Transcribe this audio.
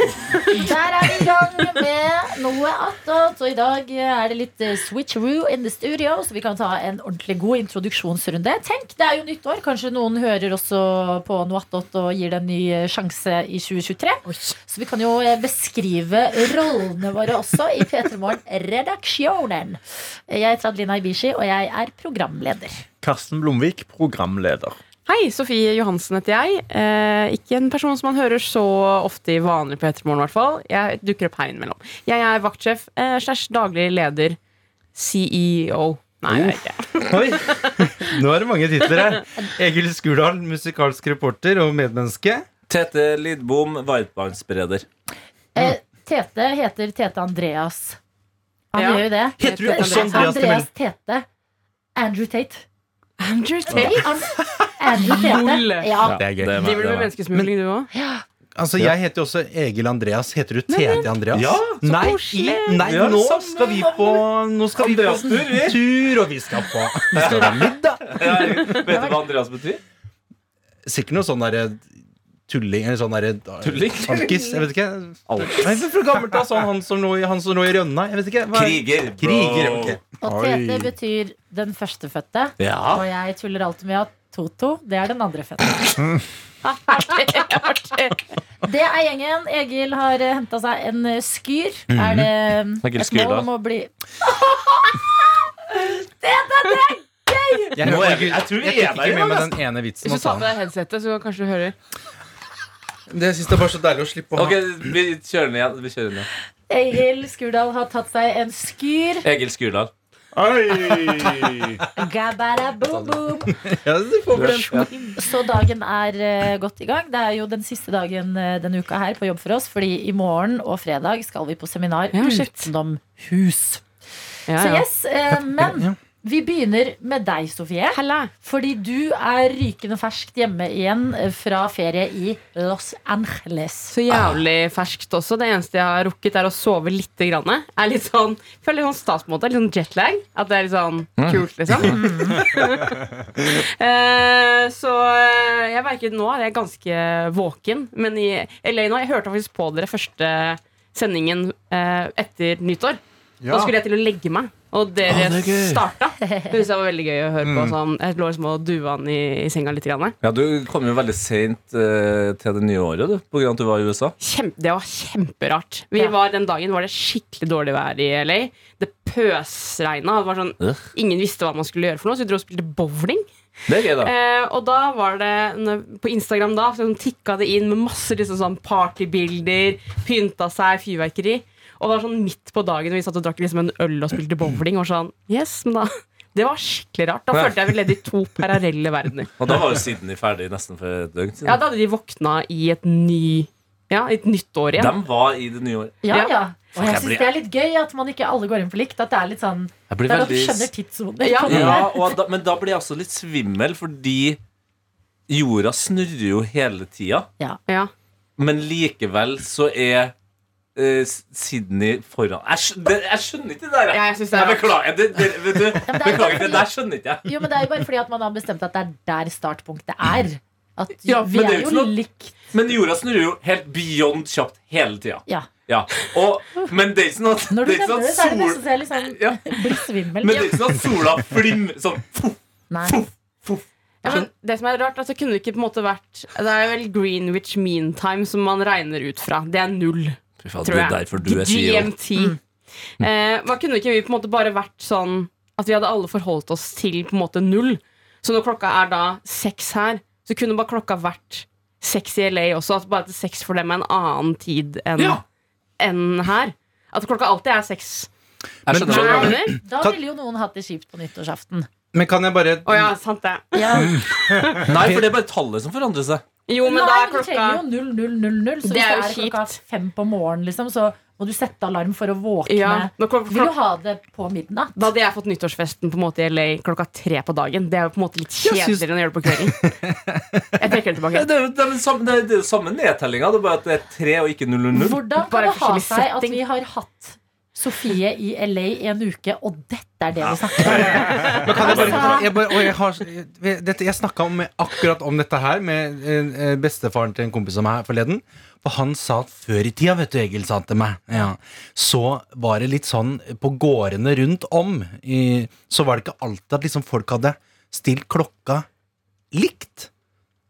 Der er vi i gang med noe attåt. Og i dag er det litt eh, switcheroo in the studio, så vi kan ta en ordentlig god introduksjonsrunde. Tenk, det er jo nyttår. Kanskje noen hører også på noe attåt og gir det en ny eh, sjanse i 2023. Så vi kan jo eh, beskrive rollene våre også i P3 Morgen Redaksjonen. Jeg heter Adelina Ibishi, og jeg er programleder. Karsten Blomvik, programleder. Hei, Sofie Johansen heter jeg. Eh, ikke en person som man hører så ofte i vanlig på Ettermorgen, i hvert fall. Jeg dukker opp her innimellom. Jeg er vaktsjef eh, slash daglig leder CEO. Nei, jeg vet ikke. Oi! Nå er det mange titler her. Egil Skurdal, musikalsk reporter og medmenneske. Tete Lidbom, varmtvannsbereder. Eh, Tete heter Tete Andreas. Han Ja. gjør jo det. Heter du også Andreas, Andreas til mellom- Tete. Andrew Tate. Oh. Andrew Tate. An- Andrew Tete. Lol. Eh, Ja. Det er gøy. Det er Driver meg, det du er med meg. menneskesmugling, du òg? Altså, Jeg heter jo også Egil Andreas. Heter du TD Andreas? Ja, så nei, koselig. i- nei Ja, nå samme skal vi på Nå skal vi på Andreas tur, vi. tur, og vi skal på Vi skal ha middag. Ja, vet du hva Andreas betyr? Sikkert noe sånn derre tulling eller sånn derre Tulling? Alkis? Jeg vet ikke. Nei, men Fra gammelt av sånn han som lå i, han som lå i rønna. Jeg vet ikke. hva er- Kriger. bro. Kriger, ok. Og Tete betyr den førstefødte. Ja. Og jeg tuller alltid med at Toto, det er den andre fødte. Det er gjengen. Egil har henta seg en eh, skyr. Er det eh, Mhm. Egil et Skyr, mål da. om å bli Jeg, Nå er hørte vi- ikke- jeg tror vi jeg er fikk der, ikke med meg den ene vitsen. han Hvis du tar sa. på deg headsetet, så kanskje du hører. Det syns jeg bare er så deilig å slippe å ha. Ok, vi kjører den igjen. Vi kjører den igjen. Egil Skurdal har tatt seg en skyr. Egil Skurdal. Gabaraboom-boom. Ja, du får på den. Så dagen er eh, godt i gang. Det er jo den siste dagen eh, denne uka her på jobb for oss, fordi i morgen og fredag skal vi på seminar Ja, shit. utenom hus. Ja, Så ja. yes, eh, men vi begynner med deg, Sofie. Halla. Fordi du er rykende ferskt hjemme igjen eh, fra ferie i Los Angeles. Så jævlig ferskt også. Det eneste jeg har rukket, er å sove litt. Grann. Er litt sånn, føler litt sånn stas på en måte. Litt sånn jetlag. At det er litt sånn kult, liksom. Eh, så eh, jeg merker nå er jeg ganske våken. Men i LA nå Jeg hørte faktisk på dere første sendingen eh, etter nyttår. Da skulle jeg til å legge meg, og dere starta. Det syntes jeg var veldig gøy å høre på. Sånn. Jeg lå liksom og duva den i, i senga litt. Grann. Ja, du kom jo veldig seint eh, til det nye året, du, på grunn av at du var i USA. Kjempe, det var kjemperart. Vi Ja. var, den dagen var det skikkelig dårlig vær i LA. Det pøsregna. Det var sånn, Ugh. ingen visste hva man skulle gjøre, for noe så vi dro og spilte bowling. Det er gøy, da. Eh, og da var det når- På Instagram da så tikka det inn med masse liksom, sånn partybilder, pynta seg, fyrverkeri. Og det var sånn midt på dagen når vi satt og drakk liksom, en øl og spilte bowling. Og sånn, yes, men da Det var skikkelig rart. Da Ja. følte jeg vi levde i to parallelle verdener. Og da var jo Sydney ferdig nesten for et døgn siden. Ja, Da hadde de våkna i et, ny, ja, et nytt år igjen. De var i det nye året. Ja, Ja. ja. Og jeg jeg syns blir- det er litt gøy at man ikke alle går inn for likt. At det er litt sånn Jeg Der at du skjønner tidssoner. Ja. Ja, og da, men da blir jeg også litt svimmel, fordi jorda snurrer jo hele tida. Ja. Men likevel så er eh, S- Sydney foran jeg, skj- det, jeg skjønner ikke det der. Ja, jeg synes det er Nei, beklager. Det, det, vet du, men det er beklager, fordi- det der skjønner ikke jeg. Jo, men det er jo bare fordi at man har bestemt at det er der startpunktet er. At Ja, vi men det er er jo jo ikke noe- likt. Men jorda snurrer jo helt beyond kjapt hele tida. Ja. Ja. Og, men det er ikke sånn at, Når du det er ikke nevner sånn det, så er det at sol, nesten så jeg liksom Ja. blir svimmel. Men det er ikke sånn at sola flimmer sånn fuff, Nei. fuff, fuff. Ja, men det som er rart, altså kunne det ikke på en måte vært Det er vel Greenwich Mean Time som man regner ut fra. Det er null. Fy faen, Tror det er E jeg. GMT. Eh, hva kunne ikke vi på en måte bare vært sånn at vi hadde alle forholdt oss til på en måte null? Så når klokka er da seks her, så kunne bare klokka vært seks i LA også. At bare at seks for dem er en annen tid enn Ja. enn her. At klokka alltid er seks. Jeg skjønner hva du mener. Mener? Da Ta- ville jo noen hatt det kjipt på nyttårsaften. Men kan jeg bare Å ja, sant det. Ja. Nei, for det er bare tallet som forandrer seg. Jo, men Nei, da men er du klokka trenger jo 0000, så Det hvis det er jo er klokka fem på morgenen, liksom, så må du sette alarm for å våkne. ja, når klok- Vil du ha det på midnatt? Da hadde jeg fått nyttårsfesten på en måte i LA klokka tre på dagen. Det er jo på en måte litt Jeg syns- kjedeligere enn å gjøre det på kvelden. Jeg trekker det Ja, tilbake. Det er jo det er jo samme, det er jo samme nedtellinga, det er bare at det er tre og ikke 000. Hvordan Bare kan det ha forskjellig seg at setting. vi har hatt Sofie i LA i en uke, og dette er det vi snakker om. Men kan jeg bare, Altså- jeg bare og jeg har, dette, jeg snakka om, akkurat om dette her med eh, eh, bestefaren til en kompis av meg her forleden. For han sa at før i tida, vet du, Egil sa han til meg, ja, så var det litt sånn på gårdene rundt om i, Så var det ikke alltid at liksom folk hadde stilt klokka likt.